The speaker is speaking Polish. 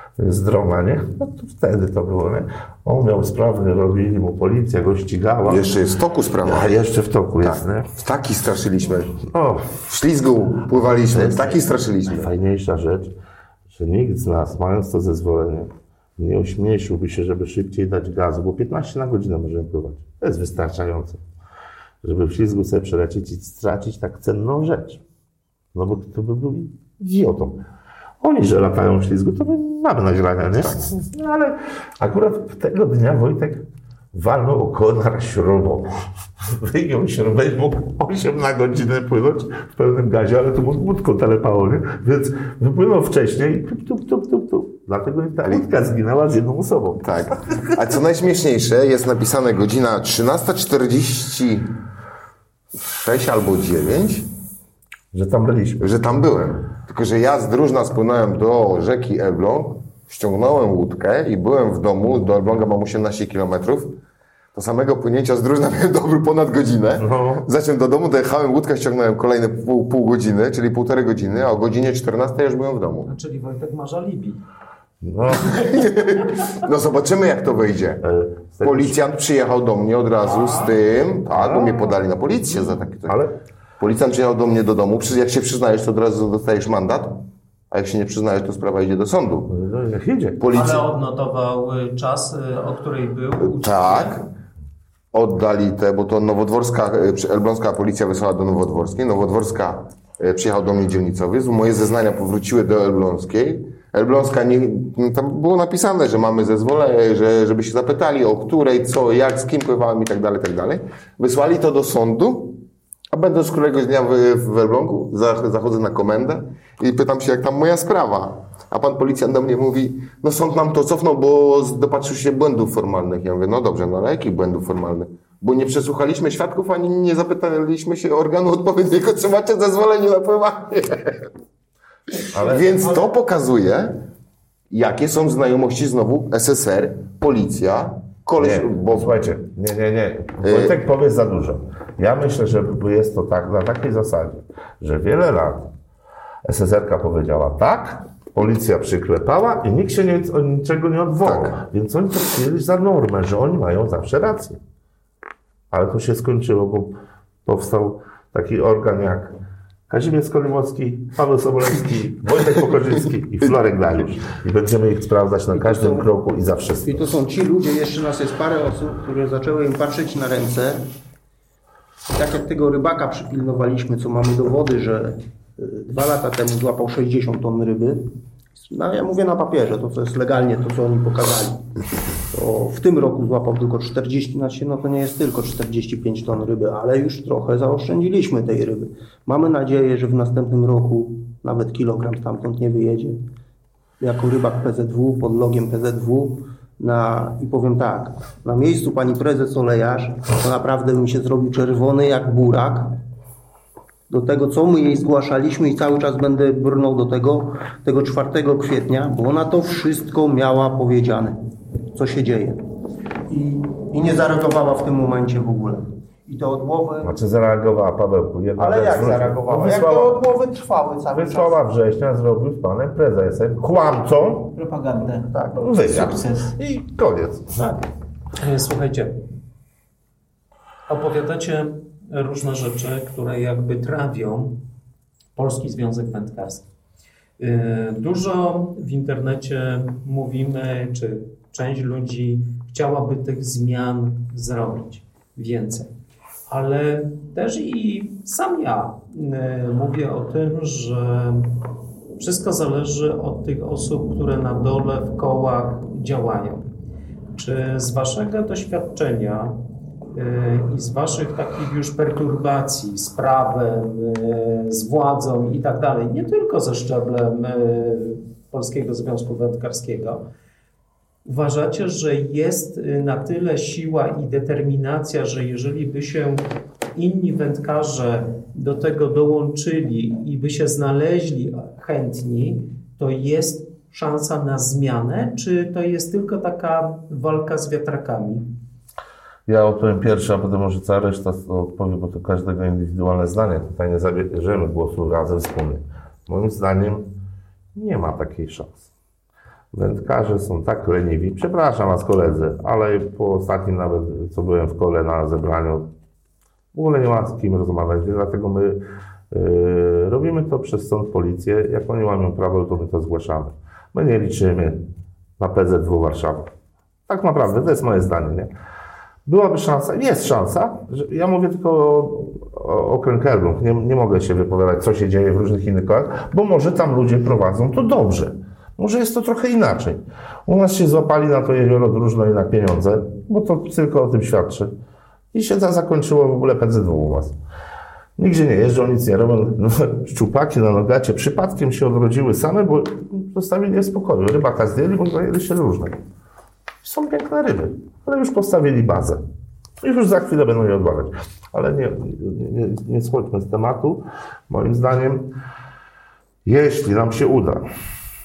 z drona, nie? No to wtedy to było, nie? On miał sprawny, robili mu policja, go ścigała. Jeszcze jest w toku sprawa. A jeszcze w toku jest, nie? W taki straszyliśmy. O, W ślizgu pływaliśmy. W taki straszyliśmy. Najfajniejsza rzecz, że nikt z nas, mając to zezwolenie, nie ośmieszyłby się, żeby szybciej dać gazu, bo 15 na godzinę możemy pływać. To jest wystarczające. Żeby w ślizgu sobie przelecieć i stracić tak cenną rzecz. No bo to by był idiotą. Oni, że latają w ślizgu, to my mamy nagrania, nie? No ale akurat tego dnia Wojtek walnął na śrubą. Wyjął śrubę i mógł 8 na godzinę płynąć w pełnym gazie, ale to mu łódką telepało, nie? Więc wypłynął wcześniej i tup, tup, tup, tup. Dlatego i ta łódka zginęła z jedną osobą. Tak. A co najśmieszniejsze, jest napisane godzina 13.46 albo 9, Że tam byliśmy. że tam byłem. Tylko, że ja z Drużna spłynąłem do rzeki Elbląg, ściągnąłem łódkę i byłem w domu, do Elbląga mam 18 km. Do samego płynięcia z Drużna miałem dobry ponad godzinę. No. Zacząłem do domu, dojechałem łódkę, ściągnąłem kolejne pół, pół godziny, czyli półtorej godziny, a o godzinie 14 już byłem w domu. Czyli Wojtek ma żalibi. No, No zobaczymy, jak to wyjdzie. e, Policjant przyjechał do mnie od razu z tym, tak, bo mnie podali na policję za takie coś. Ale Policjant przyjechał do mnie do domu, jak się przyznajesz, to od razu dostajesz mandat, a jak się nie przyznajesz, to sprawa idzie do sądu. no, jak jedzie. Policja... Ale odnotował y, czas, y, o której był. uczciwie. Tak. Oddali te, bo to nowodworska, elbląska policja wysłała do nowodworskiej. Nowodworska przyjechał do mnie dzielnicowy. Moje zeznania powróciły do elbląskiej. Elbląska, nie, no tam było napisane, że mamy zezwolenie, że, żeby się zapytali o której, co, jak, z kim pływałem i tak dalej, i tak dalej. Wysłali to do sądu, a będąc któregoś dnia w, w Elblągu, za- zachodzę na komendę i pytam się, jak tam moja sprawa. A pan policjant do mnie mówi, no sąd nam to cofnął, bo z- dopatrzył się błędów formalnych. Ja mówię, no dobrze, no ale jakich błędów formalnych? Bo nie przesłuchaliśmy świadków, ani nie zapytaliśmy się organu odpowiedniego, czy macie zezwolenie na pływanie. Ale- Więc to pokazuje, jakie są znajomości znowu SSR, policja, koleś... Nie, bo słuchajcie, nie, nie, nie. Wojtek powie za dużo. Ja myślę, że jest to tak na takiej zasadzie, że wiele lat SSR-ka powiedziała tak, policja przyklepała i nikt się nie, o niczego nie odwołał. Tak. Więc oni to przyjęli za normę, że oni mają zawsze rację. Ale to się skończyło, bo powstał taki organ jak Kazimierz Skolimowski, Paweł Sobolewski, Wojtek Pokorzycki i Florek Dariusz. I będziemy ich sprawdzać na każdym kroku i za wszystko. I to są ci ludzie, jeszcze nas jest parę osób, które zaczęły im patrzeć na ręce. Tak jak tego rybaka przypilnowaliśmy, co mamy dowody, że y, dwa lata temu złapał 60 ton ryby. No ja mówię na papierze, to co jest legalnie, to co oni pokazali. To w tym roku złapał tylko 40, znaczy no to nie jest tylko 45 ton ryby, ale już trochę zaoszczędziliśmy tej ryby. Mamy nadzieję, że w następnym roku nawet kilogram stamtąd nie wyjedzie jako rybak PZW, pod logiem PZW. Na, I powiem tak, na miejscu pani prezes Olejarz, to naprawdę bym się zrobił czerwony jak burak. Do tego, co my jej zgłaszaliśmy i cały czas będę brnął do tego, tego 4 kwietnia, bo ona to wszystko miała powiedziane, co się dzieje. I, I nie zareagowała w tym momencie w ogóle. I te odmowy... Znaczy zareagowała Pawełku. Jedna Ale jak zareagowała? No Jak te wysłała, odmowy trwały cały czas? wysłała września, zrobił z panem prezesem, kłamcą, Propagandę. Tak. wywiad. Sukces. I koniec. E, Słuchajcie, opowiadacie różne rzeczy, które jakby trawią Polski Związek Wędkarski. E, Dużo w internecie mówimy, czy część ludzi chciałaby tych zmian zrobić więcej. Ale też i sam ja e, mówię o tym, że wszystko zależy od tych osób, które na dole w kołach działają. Czy z Waszego doświadczenia y, i z Waszych takich już perturbacji z prawem, y, z władzą i tak dalej, nie tylko ze szczeblem y, Polskiego Związku Wędkarskiego, uważacie, że jest na tyle siła i determinacja, że jeżeli by się inni wędkarze do tego dołączyli i by się znaleźli chętni, to jest szansa na zmianę, czy to jest tylko taka walka z wiatrakami? Ja odpowiem pierwszy, a potem może cała reszta odpowie, bo to każdego indywidualne zdanie. Tutaj nie zabierzemy głosu razem wspólnie. Moim zdaniem nie ma takiej szansy. Wędkarze są tak leniwi. Przepraszam Was koledzy, ale po ostatnim nawet, co byłem w kole na zebraniu, w ogóle nie ma z kim rozmawiać, dlatego my yy, robimy to przez sąd, policję. Jak oni łamią prawo, to my to zgłaszamy. My nie liczymy na PZW Warszawa. Tak naprawdę, to jest moje zdanie, nie? Byłaby szansa, jest szansa, że ja mówię tylko o, o Elbląg, nie, nie mogę się wypowiadać, co się dzieje w różnych innych kołach, bo może tam ludzie prowadzą to dobrze. Może jest to trochę inaczej. U nas się złapali na to jezioro drużno i na pieniądze, bo to tylko o tym świadczy. I się to zakończyło w ogóle PZW u was. Nigdzie nie jeżdżą, nic nie robią. Szczupaki na nogacie przypadkiem się odrodziły same, bo zostawili je w spokoju. Rybaka zdjęli, bo zajęli się różne. Są piękne ryby, ale już postawili bazę. I już za chwilę będą je odbawiać. Ale nie, nie, nie schodźmy z tematu. Moim zdaniem, jeśli nam się uda